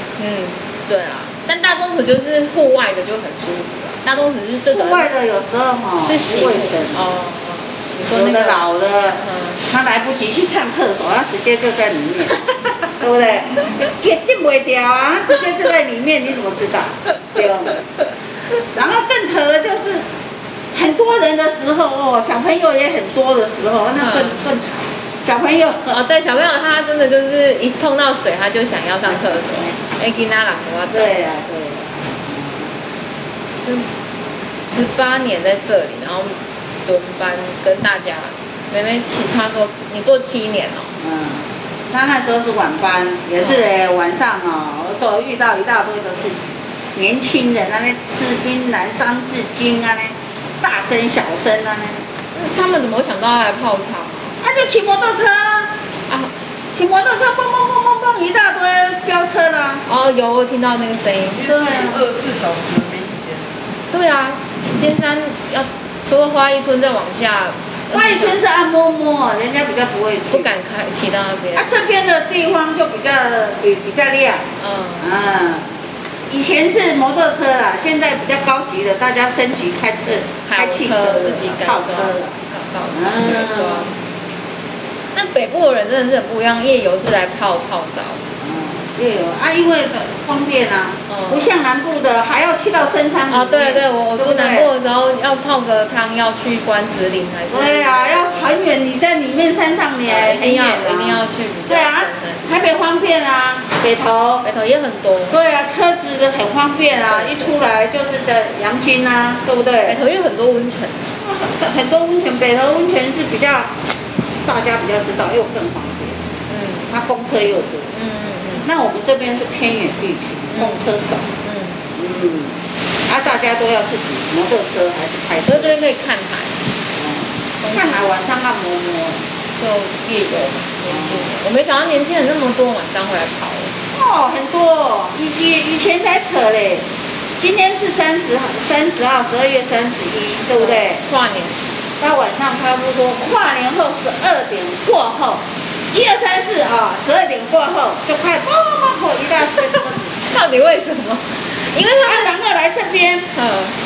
嗯对啊，但大众池就是户外的就很舒服啊，大众池就是最早户外的有时候哈是洗不卫生，哦，哦你说有那的个老的嗯他来不及去上厕所，他直接就在里面，对不对？也定不掉啊，他直接就在里面，你怎么知道？对吧？然后更扯的就是很多人的时候哦，小朋友也很多的时候，那更嗯更惨。小朋友，哦，对，小朋友他真的就是一碰到水他就想要上厕所，哎，给那老婆对呀、对呀、真十八年在这里，然后轮班跟大家，妹妹起差说你做七年哦、嗯，他那时候是晚班，也是、欸、晚上哦，都遇到一大堆的事情。年轻人啊，那吃槟榔、伤至今啊，那大声小声啊，那嗯，他们怎么会想到要来泡汤他就骑摩托车，啊？骑摩托车蹦蹦蹦蹦蹦一大堆飙车的啊。哦，有我听到那个声音，对啊二十四小时没几天。对啊，尖山要除了花一村再往下，呃花一村是按摸摸，人家比较不会去。不敢开骑到那边啊，，这边的地方就比较比比较亮。嗯，嗯，以前是摩托车啦，现在比较高级了，大家升级开车、跑开汽车了、自己改跑装，车啊了。搞搞改装。那北部的人真的是很不一样，夜游是来泡泡澡，嗯也有啊，因为方便啊，嗯不像南部的还要去到深山里面啊，对对，我我对住不对南部的时候要泡个汤，要去关子岭还是？对啊，要很远，你在里面山上你也呃一很定远要啊一定要去比较对啊深的，台北方便啊，北投。北投也很多，对啊，车子的很方便啊，一出来就是在阳金啊，对不北对？投也很多温泉，很多温泉，北投温泉是比较大家比较知道，又更方便，嗯它公车又多。嗯嗯那我们这边是偏远地区，公车少，嗯，嗯，啊，大家都要自己摩托车还是开可是这车？边可以看海，嗯看来晚上按摩摩，就夜游嘛，年轻人，我没想到年轻人那么多晚上会来泡，哦，很多哦，以前以前才扯嘞，今天是三十三十号，十二月三十一，对不对？跨年，到晚上差不多跨年后十二点过后，一二三四啊，十二点过后就快砰砰砰砰一大堆车子，到底为什么？ 因为他啊们，然后来这边，嗯，